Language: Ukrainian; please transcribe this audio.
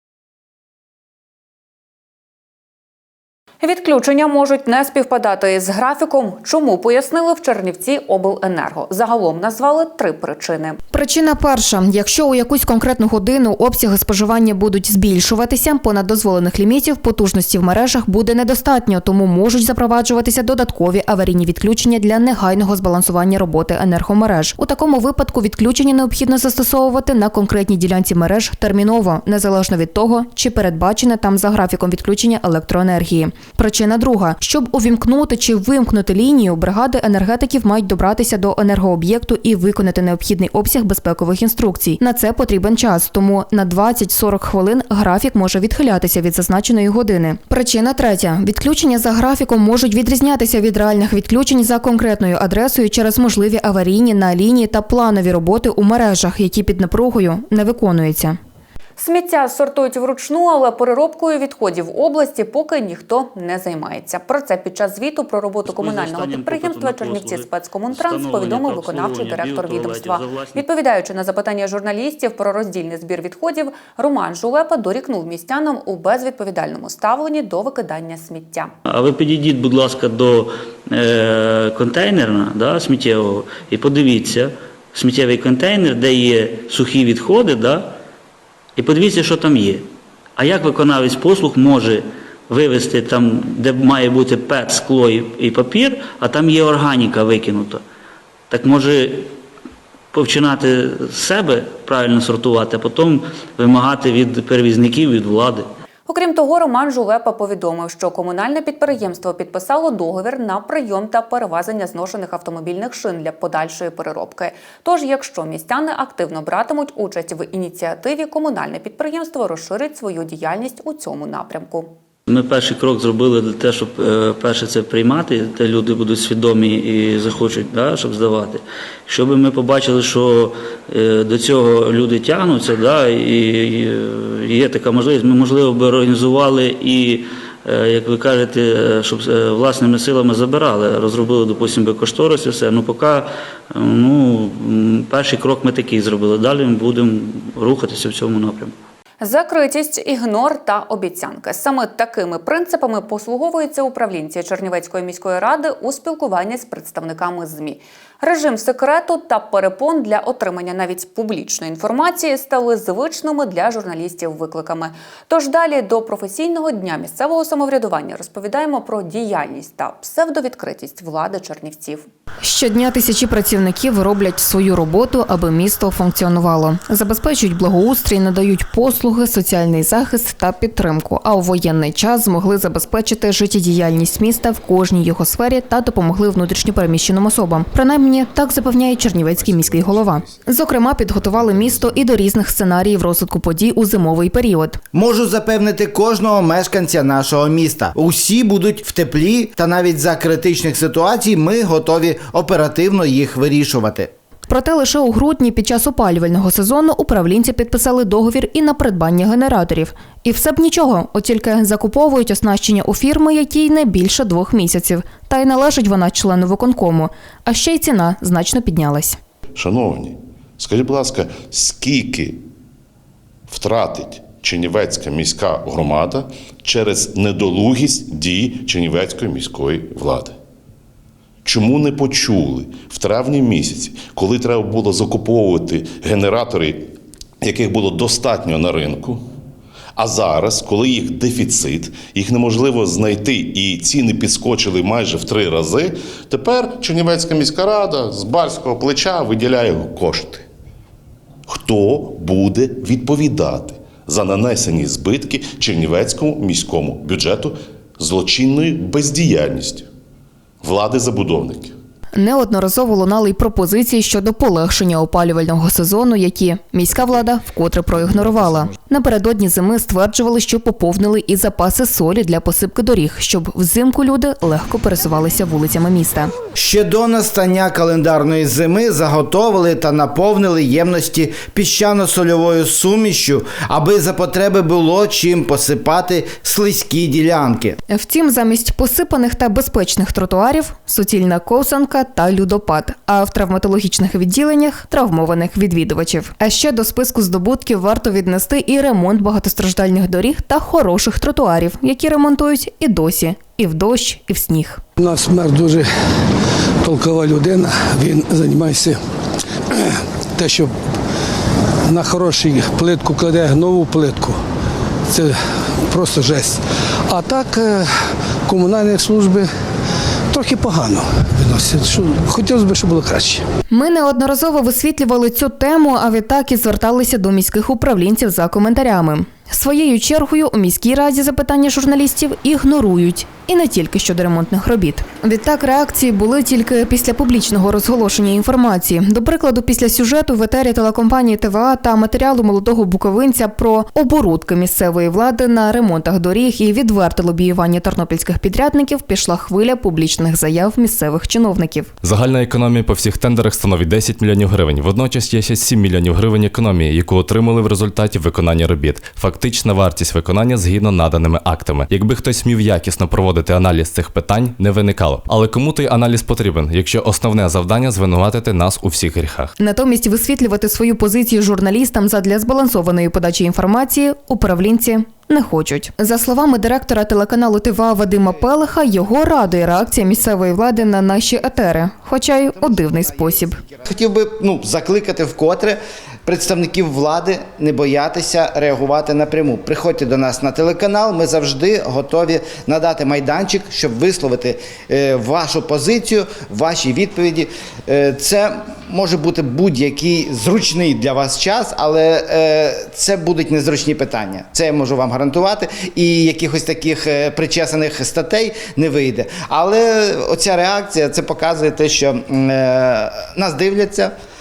Відключення можуть не співпадати з графіком. Чому пояснили в Чернівці обленерго? Загалом назвали три причини. Причина перша: якщо у якусь конкретну годину обсяги споживання будуть збільшуватися, понад дозволених лімітів потужності в мережах буде недостатньо, тому можуть запроваджуватися додаткові аварійні відключення для негайного збалансування роботи енергомереж. У такому випадку відключення необхідно застосовувати на конкретній ділянці мереж терміново, незалежно від того, чи передбачене там за графіком відключення електроенергії. Причина друга: щоб увімкнути чи вимкнути лінію, бригади енергетиків мають добратися до енергооб'єкту і виконати необхідний обсяг безпекових інструкцій. На це потрібен час, тому на 20-40 хвилин графік може відхилятися від зазначеної години. Причина третя: відключення за графіком можуть відрізнятися від реальних відключень за конкретною адресою через можливі аварійні на лінії та планові роботи у мережах, які під напругою не виконуються. Сміття сортують вручну, але переробкою відходів в області поки ніхто не займається. Про це під час звіту про роботу комунального підприємства Чернівці спецкомунтранс повідомив виконавчий директор відомства. Відповідаючи на запитання журналістів про роздільний збір відходів, Роман Жулепа дорікнув містянам у безвідповідальному ставленні до викидання сміття. А ви підійдіть, будь ласка, до е, контейнера да, сміттєвого і подивіться сміттєвий контейнер, де є сухі відходи, да, і подивіться, що там є. А як виконавець послуг може вивезти там, де має бути ПЕТ, скло і, папір, а там є органіка викинута? Так може починати з себе правильно сортувати, а потім вимагати від перевізників, від влади. Окрім того, Роман Жулепа повідомив, що комунальне підприємство підписало договір на прийом та перевезення зношених автомобільних шин для подальшої переробки. Тож, якщо містяни активно братимуть участь в ініціативі, комунальне підприємство розширить свою діяльність у цьому напрямку. Ми перший крок зробили для того, щоб е, перше це приймати, де люди будуть свідомі і захочуть, да, щоб здавати. Щоб ми побачили, що е, до цього люди тягнуться, да, і, е, є така можливість, ми можливо би організували і, як ви кажете, щоб власними силами забирали, розробили, допустимо, би кошторис і все. Ну, поки ну, перший крок ми такий зробили. Далі ми будемо рухатися в цьому напрямку. Закритість, ігнор та обіцянки саме такими принципами послуговуються управлінці Чернівецької міської ради у спілкуванні з представниками змі. Режим секрету та перепон для отримання навіть публічної інформації стали звичними для журналістів викликами. Тож далі до професійного дня місцевого самоврядування розповідаємо про діяльність та псевдовідкритість влади Чернівців. Щодня тисячі працівників роблять свою роботу, аби місто функціонувало. Забезпечують благоустрій, надають послуги, соціальний захист та підтримку. А у воєнний час змогли забезпечити життєдіяльність міста в кожній його сфері та допомогли внутрішньопереміщеним особам. Принаймні, так запевняє Чернівецький міський голова. Зокрема, підготували місто і до різних сценаріїв розвитку подій у зимовий період. Можу запевнити кожного мешканця нашого міста. Усі будуть в теплі, та навіть за критичних ситуацій ми готові оперативно їх вирішувати. Проте лише у грудні під час опалювального сезону управлінці підписали договір і на придбання генераторів. І все б нічого, от тільки закуповують оснащення у фірми, якій не більше двох місяців. Та й належить вона члену виконкому. А ще й ціна значно піднялась. Шановні, скажіть, будь ласка, скільки втратить Чернівецька міська громада через недолугість дій Чернівецької міської влади? Чому не почули в травні місяці, коли треба було закуповувати генератори, яких було достатньо на ринку? А зараз, коли їх дефіцит, їх неможливо знайти і ціни підскочили майже в три рази, тепер Чернівецька міська рада з барського плеча виділяє кошти. Хто буде відповідати за нанесені збитки Чернівецькому міському бюджету злочинною бездіяльністю влади забудовників? Неодноразово лунали й пропозиції щодо полегшення опалювального сезону, які міська влада вкотре проігнорувала. Напередодні зими стверджували, що поповнили і запаси солі для посипки доріг, щоб взимку люди легко пересувалися вулицями міста. Ще до настання календарної зими заготовили та наповнили ємності піщано-сольовою сумішю, аби за потреби було чим посипати слизькі ділянки. Втім, замість посипаних та безпечних тротуарів суцільна косанка та людопад, а в травматологічних відділеннях травмованих відвідувачів. А ще до списку здобутків варто віднести і ремонт багатостраждальних доріг та хороших тротуарів, які ремонтують і досі, і в дощ, і в сніг. У нас мер дуже толкова людина. Він займається те, що на хорошу плитку кладе нову плитку. Це просто жесть. А так е, комунальні служби трохи погано відносять. Що хотілося б, щоб було краще. Ми неодноразово висвітлювали цю тему, а відтак і зверталися до міських управлінців за коментарями. Своєю чергою у міській раді запитання журналістів ігнорують. І не тільки щодо ремонтних робіт. Відтак реакції були тільки після публічного розголошення інформації. До прикладу, після сюжету в етері телекомпанії ТВА та матеріалу молодого буковинця про оборудки місцевої влади на ремонтах доріг і відверте лобіювання тернопільських підрядників пішла хвиля публічних заяв місцевих чиновників. Загальна економія по всіх тендерах становить 10 мільйонів гривень. Водночас є ще 7 мільйонів гривень економії, яку отримали в результаті виконання робіт. Фактична вартість виконання згідно наданими актами. Якби хтось смів якісно проводити аналіз цих питань, не виникало. Але кому той аналіз потрібен, якщо основне завдання звинуватити нас у всіх гріхах? Натомість висвітлювати свою позицію журналістам задля збалансованої подачі інформації управлінці не хочуть. За словами директора телеканалу ТВА Вадима Пелеха, його радує реакція місцевої влади на наші етери, хоча й у дивний спосіб. Хотів би ну, закликати вкотре представників влади не боятися реагувати напряму. Приходьте до нас на телеканал. Ми завжди готові надати майданчик, щоб висловити е, вашу позицію, ваші відповіді. Е, це може бути будь-який зручний для вас час, але е, це будуть незручні питання. Це я можу вам гарантувати. І якихось таких причесаних статей не вийде. Але оця реакція це показує те, що нас дивляться